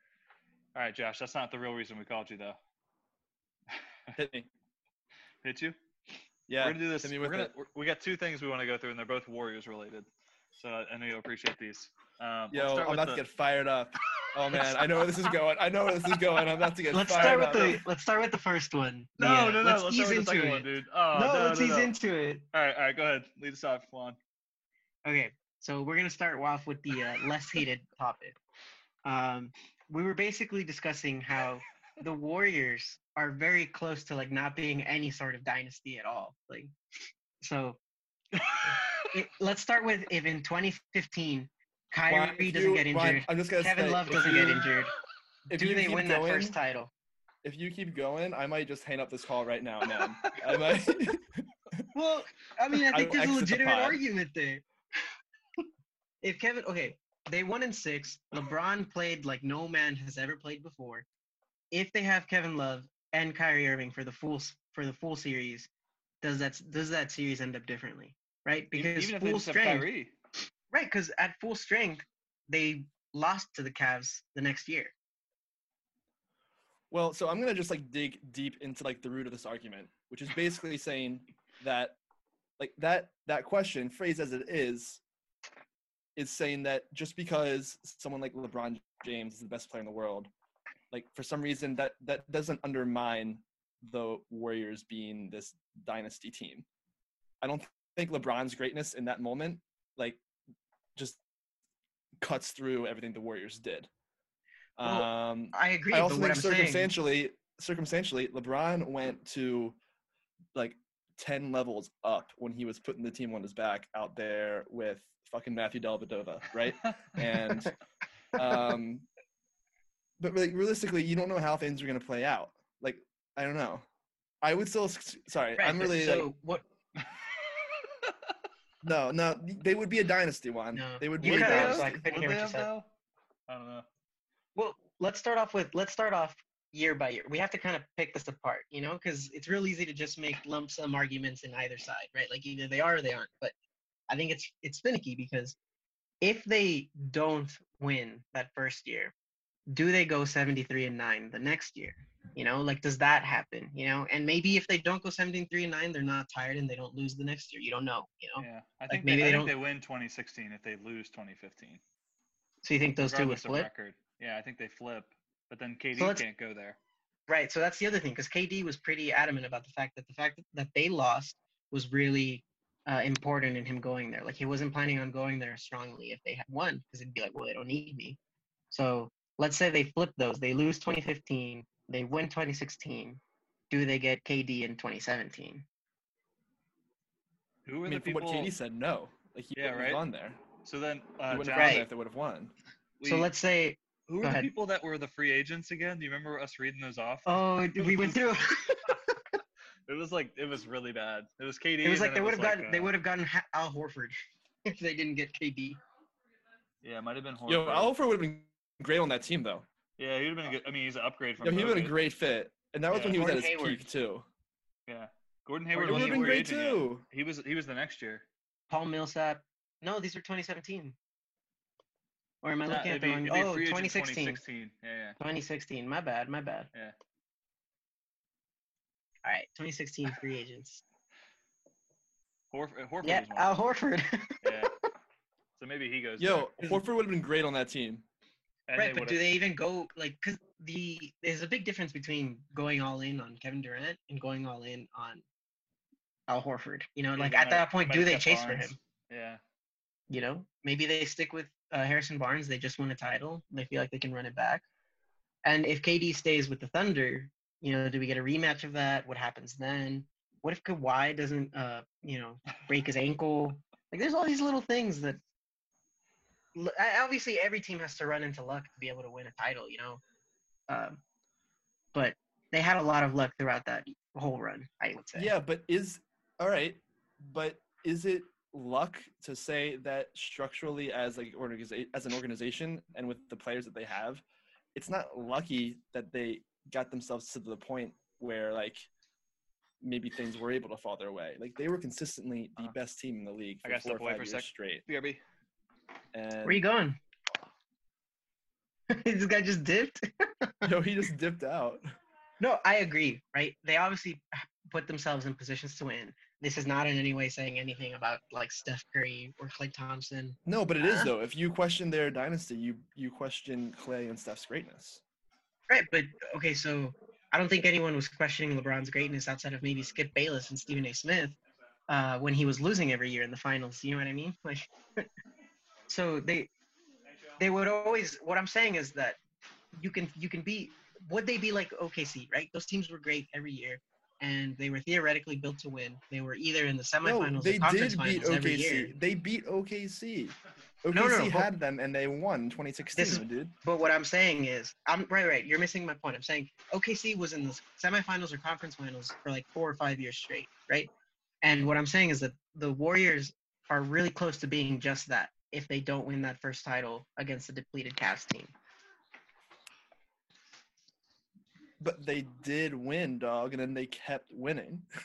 All right, Josh. That's not the real reason we called you though. hit me. Hit you? Yeah, we're gonna do this. hit me We're with gonna, it. we're- we got two things we want to go through, and they're both Warriors related. So I know you'll appreciate these. Um, let's Yo, start I'm with about the- to get fired up. Oh man, I know where this is going. I know where this is going. I'm about to get Let's start fired with up. the let's start with the first one. No, Yeah, no, no. Let's, Let's, ease start with the into second it. one, dude. Oh, no, no, let's no, ease no. into it. All right, all right. Go ahead. Lead us off, Juan. Okay, so we're gonna start off with the uh, less heated topic. Um, we were basically discussing how the Warriors are very close to like not being any sort of dynasty at all. Like, so i- let's start with if in 2015 Ryan, Kyrie if doesn't you- get injured, Ryan, I'm just gonna Kevin say, Love if doesn't you- get injured, If do you they keep win going, that first title? If you keep going, I might just hang up this call right now, man. I might. Well, I mean, I I think there's a will exit the legitimate pod. argument there. if Kevin, okay, they won in six. LeBron played like no man has ever played before. If they have Kevin Love and Kyrie Irving for the full s- for the full series, does that s- does that series end up differently? Right, because Even if they full just have strength. Kyrie. Right, because at full strength, they lost to the Cavs the next year. Well, so I'm gonna just like dig deep into like the root of this argument, which is basically saying that like that that question, phrased as it is, is saying that just because someone like LeBron James is the best player in the world, like for some reason that that doesn't undermine the Warriors being this dynasty team. I don't think LeBron's greatness in that moment like just cuts through everything the Warriors did. Well, um, I agree, I also but what think I'm saying, circumstantially, circumstantially, LeBron went to like ten levels up when he was putting the team on his back out there with fucking Matthew Dellavedova, right? And um, but like realistically, you don't know how things are gonna play out. Like I don't know. I would still. s- Sorry, Right, I'm but really like, so what? no, no. They would be a dynasty one. No. um, They would be You a cut out, dynasty. so I couldn't Would they hear what you have, said. though? I don't know. Well, let's start off with let's start off year by year. We have to kind of pick this apart, you know, because it's real easy to just make lump sum arguments in either side, right? Like either they are or they aren't. But I think it's it's finicky because if they don't win that first year, do they go 73 and 9 the next year? You know, like does that happen? You know, and maybe if they don't go 73 and 9, they're not tired and they don't lose the next year. You don't know, you know. Yeah, I think Um, maybe they, I they think don't- they win 2016 if they lose 2015. So you think those two would regardless of split? record. Yeah, I think they flip, but then KD So let's- can't go there. Right. So that's the other thing, because KD was pretty adamant about the fact that the fact that they lost was really uh, important in him going there. Like he wasn't planning on going there strongly if they had won, because it'd be like, well, they don't need me. So let's say they flip those. They lose 2015. They win 2016. Do they get KD in 2017? Who are I the mean, from what people? Katie said, no. Like he Yeah, wouldn't right? have gone there. So then, He uh, wouldn't John, have gone Right. there if they would have won. so we- let's say, Who go were the ahead. people that were the free agents again? Do you remember us reading those off? oh, we went through. It was like it was really bad. It was KD. it and was like then they would have gotten uh, they would have gotten Ha- Al Horford if they didn't get KD. Yeah, it might have been horrible. Yo, Alfred would have been great on that team, though. Yeah, he'd have been a good. I mean, he's an upgrade from. Yo, he would have been a Bogut. great fit, and that was Yeah. when he was at Gordon his Hayward. peak too. Yeah, Gordon Or Hayward It would was Gordon have Hayward been great agent yet. too. He was. He was the next year. Paul Millsap. No, these were 2017. Or am I Yeah, looking at it'd the be- wrong? it'd be a Oh, free agent 2016. 2016. Yeah, yeah. 2016. My bad. My bad. Yeah. All right. 2016 free agents. Horf- uh, Horford yeah, was one. Al Horford. yeah. So maybe he goes. Yo, there. Horford would have been great on that team. And right, but would've- do they even go like? Cause the there's a big difference between going all in on Kevin Durant and going all in on Al Horford. You know, they like might at have- that point, might do have they kept chase for Barnes. him? Yeah. You know, maybe they stick with uh, Harrison Barnes. They just won a title. They feel like they can run it back. And if KD stays with the Thunder, you know, do we get a rematch of that? What happens then? what if Kawhi doesn't, uh, you know, break his ankle? Like, there's all these little things that. l- I- Obviously, every team has to run into luck to be able to win a title, you know. Um, but they had a lot of luck throughout that whole run. I would say. Yeah, but is all right, but is it luck to say that structurally as like organiza- as an organization and with the players that they have, it's not lucky that they got themselves to the point where like maybe things were able to fall their way. Like they were consistently the Uh, best team in the league I for gotta four step or away five for a years sec. straight. BRB. And Where you going? this guy just dipped. yo, he just dipped out. No, I agree. Right? They obviously put themselves in positions to win. This is not in any way saying anything about like Steph Curry or Clay Thompson. No, but it is Huh? though. If you question their dynasty, you you question Clay and Steph's greatness. Right, but okay, so I don't think anyone was questioning LeBron's greatness outside of maybe Skip Bayless and Stephen A. Smith uh, when he was losing every year in the finals. You know what I mean? Like, so they they would always. What I'm saying is that you can you can be would they be like OKC? Right, those teams were great every year, and they were theoretically built to win. They were either in the semifinals they or conference did beat finals every year. OKC. They beat OKC. OKC no, but- had them and they won 2016, This is- dude. But what I'm saying is, I'm right, right. You're missing my point. I'm saying OKC was in the semifinals or conference finals for like four or five years straight, right? And what I'm saying is that the Warriors are really close to being just that if they don't win that first title against the depleted Cavs team. But they did win, dog, and then they kept winning.